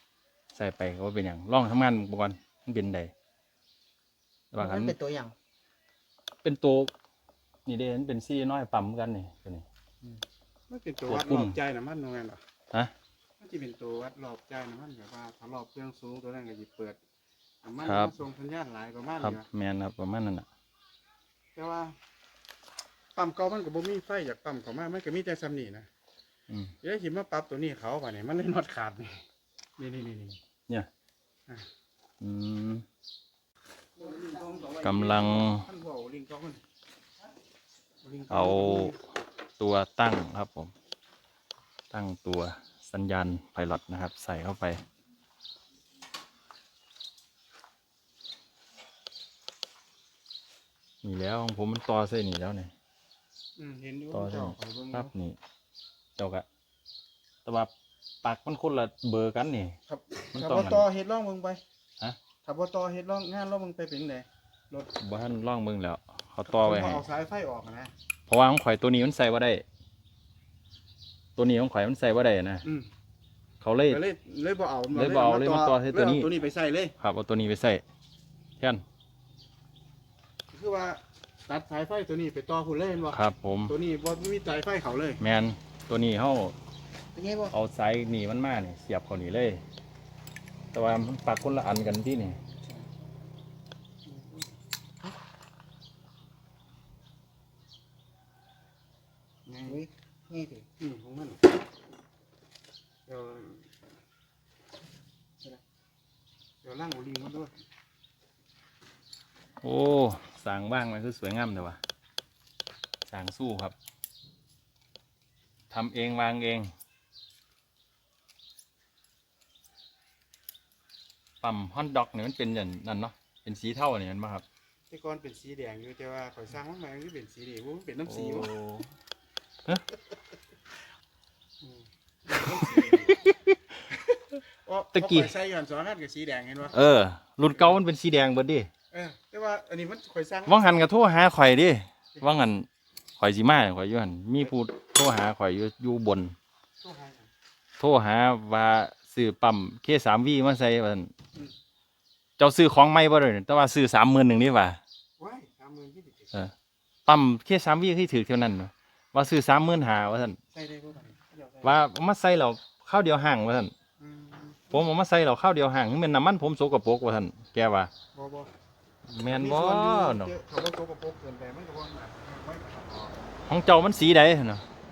ใส่ไปก็บ่เป็นหยังลองทำงานก่อนมันเป็นได้ แต่ว่าคัมันนเป็นตัวอย่าง เป็นตัวนี่เด้มันเป็นซี่น้อยปั๊มกันนี่ตัวนี้ มันเป็นตัวคววับดคุรมอบใจน้ำมันตรงนั้นหรอฮะ มันจะเป็นตัววัดรอบใจน้ำมันแบบว่าถ้ารอบเครื่องสูงตัวนั้นก็จะเปิดน้ำมันครับมาส่งสัญญาณหลายประมาณครับนี้วะแมนครับประมาณนั้นน่ะ แต่ว่าปั๊มเก่ามันก็บ่มีไฟจากปั๊มเขามามันก็มีแต่ซ้ำนี่นะอืม เดี๋ยวสิมาปรับตัวนี้เขาป่ะเนี่ยมันเลยน็อตขาดนี่นี่นี่นี่นี่เนี่ยอะอืม กำลังท่านบอกลิงกองมันลิงกงเอาตัวตั้งครับผม ตั้งตัวสัญญาณไพลอตนะครับ ใส่เข้าไป นี่แล้วของผมมันต่อเส้นนี่แล้วเนี่ยอืมเห็นอยู่ต่อเจ้าเส้นเอาเบิ่งครับอยู่นี่เจ้ากะแต่ว่าปากมันคนละเบอร์กันนี่ ครับมันถ้าต้องบ่กันต่อเฮ็ดร่องเบิ่งไป ฮะ ถ้าบ่ต่อเฮ็ดร่องงานร่องเบิ่งไปเป็นไดรถบ้านล่องเบิ่งแล้วเขาต่อไว้ผมให้เอาสายไฟออกนะเพราะว่าของข่อยตัวนี้มันใส่ว่าได้ ตัวนี้ของข่อยมันใส่ว่าได้นะอืมเขาเลย ก็เลยเลยบ่เอาเลยบ่เอาเลยมาต่อให้ตัวนี้ เลยเอาตัวนี้ไปใส่เลย ครับเอาตัวนี้ไปใส่แท่นคือว่าตัดสายไฟตัวนี้ไปต่อพุ่นเลยเห็นบ่ครับ ผม ตัวนี้บ่มีสายไฟเขาเลยแมนตัวนี้เขาเป็นไงบ่เอาสายหนีมันมาเนี่ยเสียบเขานี่เลย แต่ว่ามันปักคนละอันกันที่นี่ไงอุ้ยนี่สิอืมของมันเดี๋ยวเดี๋ยวล่างหัวลิงมันด้วยโอ้สร้างบ้างมันคือสวยงามเลยวะสร้างสู้ครับทำเองวางเอง ปั๊มฮอนด็อกเนี่ยมันเป็นอย่างนั้นเนาะเป็นสีเท่าเนี่ยมันมาครับแต่ก่อนเป็นสีแดงอยู่แต่ว่าข่อยสร้างมันมามันเป็นสีนี่บ่มันเป็นน้ำสีโอ้วะอืมอ๋อตะกี้เพราข่อยใส่ย้อนสองหันกับสีแดงเห็นปะเออรุ่นเก่ามันเป็นสีแดงเบิดดิเออแต่ว่าอันนี้มันข่อยสร้างว่างหันกับโทรหาข่อยดิว่างหันข่อยสิมาข่อยอยู่หันมีผู้โทรหาข่อยอยู่อยู่บนโทรหาหยังโทรหาว่า ซื้อปั๊มเคสามวีมาใส่ว่าซั่นเจ้าซื้อของใหม่บ่เลยแต่ว่าซื้อสามหมื่นหนึ่งนี่ว่าว้ายสามหมื่นยี่สิบเจ็ดเออปั๊มเคสามวีที่ถือเท่านั้นว่าซื้อสามหมื่นหาว่าท่นใส่ได้บ่บัดนี้เดี๋ยวใส่ว่าเอามาใส่เราข้าวเดียวห่างว่าท่นอืมผมเอามาใส่เราข้าวเดียวห่างมันน้ำมันผมโสกปรกว่าท่นแกว่าบ่บ่แมนบ่ส่วนอยู่เนาะเจอเขาบ่โตกระโปกเกินไปมันก็บ่หนักไม่ก็พอของเจ้ามันสีใดเนาะ